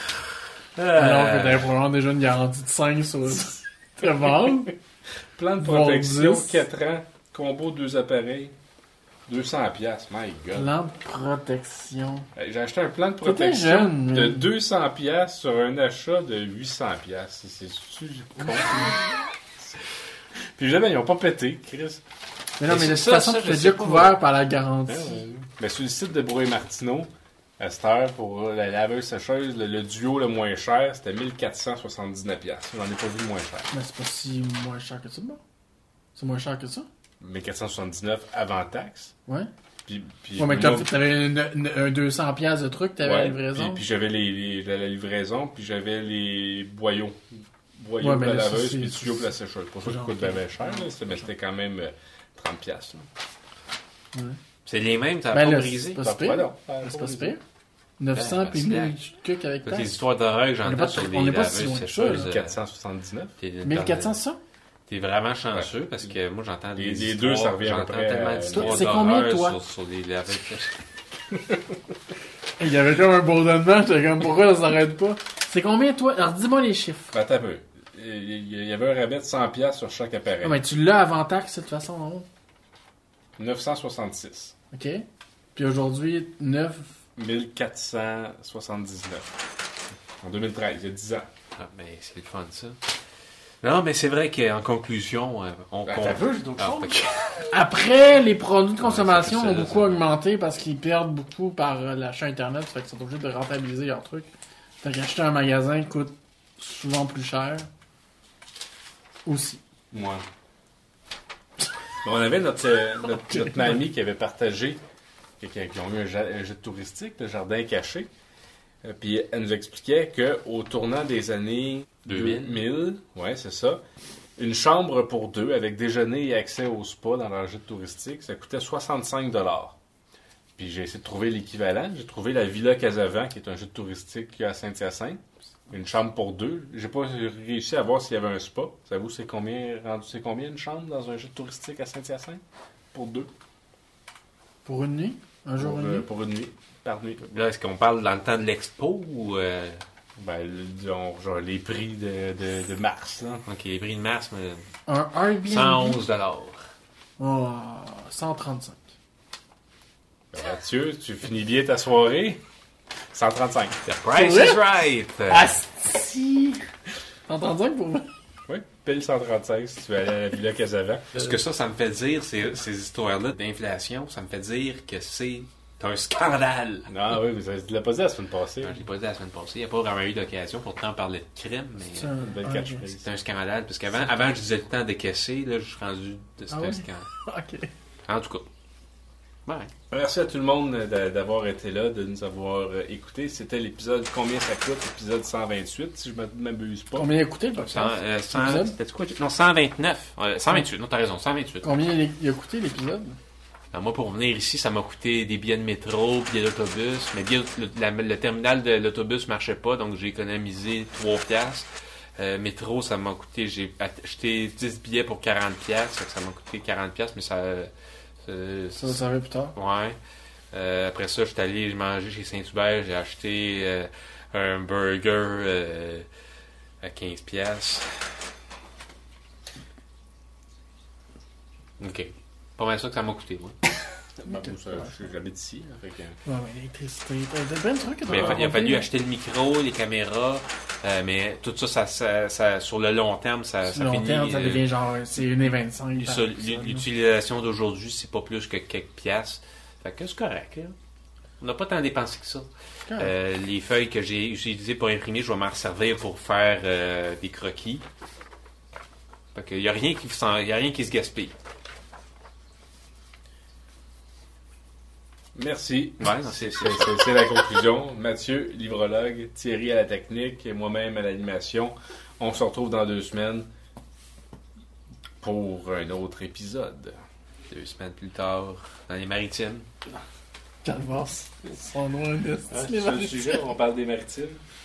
Euh, euh, Alors que t'avais probablement déjà une garantie de 5 sur ta vente. Plan de Bon, protection 10. 4 ans, combo deux appareils, 200 pièces. My God. Plan de protection. Euh, J'ai acheté un plan de T'étais protection jeune, de mais- 200 pièces sur un achat de 800 pièces. C'est c'est con. Puis jamais ils ont pas pété, Chris. Mais non, Mais mais de c'est toute façon, ça, ça, tu je t'es sais déjà pas. Ben couvert par la garantie. Ouais, Ah ouais. Mais sur le site de Brouet Martineau, à cette heure, pour la laveuse sécheuse, le, le duo le moins cher, c'était 1479$. piastres. J'en ai pas vu le moins cher. Mais c'est pas si moins cher que ça, bon. C'est moins cher que ça. 1479 avant taxe. Ouais. Puis, puis Ouais, mais moi- quand t'avais une- une- un 200 pièces de truc, t'avais Ouais, la livraison. Puis, puis j'avais les, les- la, la livraison, puis j'avais les boyaux. Boyaux Ouais, pour mais la là, ça, laveuse, c'est- puis le tuyau pour la sécheuse. Pour ça, ça Genre, coûte ouais. bien cher, là, c'est- mais c'était quand même euh, 30$. piastres, là. C'est les mêmes, t'as Ben pas là, brisé. c'est pas Bah, si pire. voilà. C'est pas si pire. 900 Ben, puis c'est 1000 bien. cucs avec Toutes les taxe. histoires d'horreur que On est pas j'entends très- sur on les est pas si laveuses loin de ça, là. sécheuses. euh, 479. t'es- t'en- 1400 T'es vraiment chanceux parce que moi j'entends des Les- les histoires, deux, ça revient à peu j'entends près, tellement euh, d'histoires C'est combien, d'horreur toi? sur, sur les laveuses sécheuses. Il y avait comme un bourdonnement, j'étais comme pourquoi ça s'arrête pas. C'est combien toi? Alors dis-moi les chiffres. Ben, Attends un peu. Il il y avait un rabais de 100$ piastres sur chaque appareil. Ah, mais tu l'as avant taxe de toute façon en haut. 966. OK? Puis aujourd'hui, 9. 1479. En 2013, il y a 10 ans. Ah, mais c'est le fun ça. Non, mais c'est vrai qu'en conclusion, euh, on Attends un compte. peu, Ben, j'ai d'autres Ah, choses. fait que- Après, les produits de consommation Ouais, c'est ont plus ça, beaucoup ça. augmenté parce qu'ils perdent beaucoup par euh, l'achat Internet. Fait qu'ils sont obligés de rentabiliser leurs trucs. Fait qu'acheter un magasin coûte souvent plus cher. Aussi. Moi. on avait notre, euh, notre, notre mamie qui avait partagé, qui, qui- qui ont eu un, ja- un jet touristique, le jardin caché. Euh, Puis elle nous expliquait qu'au tournant des années 2000. 2000, ouais, c'est ça, une chambre pour deux avec déjeuner et accès au spa dans leur jet touristique, ça coûtait 65 Puis j'ai essayé de trouver l'équivalent. J'ai trouvé la Villa Casavan, qui est un jet touristique qu'il y a à Saint-Hyacinthe. Une chambre pour deux. J'ai pas réussi à voir s'il y avait un spa. Savez-vous c'est combien rendu c'est combien une chambre dans un jet touristique à Saint-Hyacinthe Pour deux. Pour une nuit? Un jour, pour, une euh, nuit? pour une nuit. Par nuit. Là, est-ce qu'on parle dans le temps de l'expo ou. euh, Ben, le- on- genre les prix de, de- de mars, là. Ok, les prix de euh, mars, mais Un Airbnb? 111 Oh, 135. Ben, Mathieu, tu finis bien ta soirée? 135. The price C'est Ah, is right! Asti! 135 pour Oui, pile 135 si tu veux aller à la Villa Casavan. Ce que ça, ça me fait dire, ces, ces histoires-là d'inflation, ça me fait dire que c'est un scandale. Non, oui, vous l'avez pas dit la semaine passée. Je l'ai pas dit la semaine passée, il n'y a pas vraiment eu d'occasion pour t'en parler de crime, mais euh, un Belle un- catchphrase. c'est un scandale. Parce qu'avant, avant, je disais le temps décaissé, là, je suis rendu de c'est Ah un ouais? Ah, scandale. Ok. En tout cas. Ouais. Merci à tout le monde d'a- d'avoir été là, de nous avoir euh, écoutés. C'était l'épisode Combien ça coûte, épisode 128, si je ne m'abuse pas. Combien il a coûté le Cent- podcast? euh, cent- Épisode? c'était-tu quoi? Non, 129. Euh, 128, non, t'as raison, 128. Combien il a- il a coûté l'épisode? Alors, Ben, moi, pour venir ici, ça m'a coûté des billets de métro, billets d'autobus, mais billets- le, la- le terminal de l'autobus marchait pas, donc j'ai économisé 3 piastres. Euh, métro, ça m'a coûté, j'ai acheté 10 billets pour 40 piastres, fait que ça m'a coûté 40 piastres, mais ça... euh, Ça, ça va plus tard. Ouais. Euh, après ça, j'étais allé manger chez Saint-Hubert, j'ai acheté euh, un burger euh, à 15 pièces. OK. Pas mal ça que ça m'a coûté, moi. Bah, moi, ça, je suis jamais d'ici. là, fait que- Ouais, mais l'électricité. T'as t'as plein de trucs que t'as Mais il a fa- il a fallu raconté. acheter le micro, les caméras, euh, mais tout ça, ça, ça- ça- sur le long terme, ça, Sur ça le long finit, terme, ça euh, devient genre, c'est 1,25. ça, L'utilisation d'aujourd'hui, c'est pas plus que quelques piastres. Fait que c'est correct. hein. On n'a pas tant dépensé que ça. Correct. Euh, les feuilles que j'ai utilisées pour imprimer, je vais m'en servir pour faire euh, des croquis. Fait que y a rien qui s'en- y a rien qui se gaspille. Merci. Ouais, non, c'est- C'est- C'est c'est la conclusion. Mathieu, livrologue, Thierry à la technique et moi-même à l'animation. On se retrouve dans deux semaines pour un autre épisode. deux semaines plus tard dans les maritimes. Calvas. Son nom est Ah, les on parle des maritimes.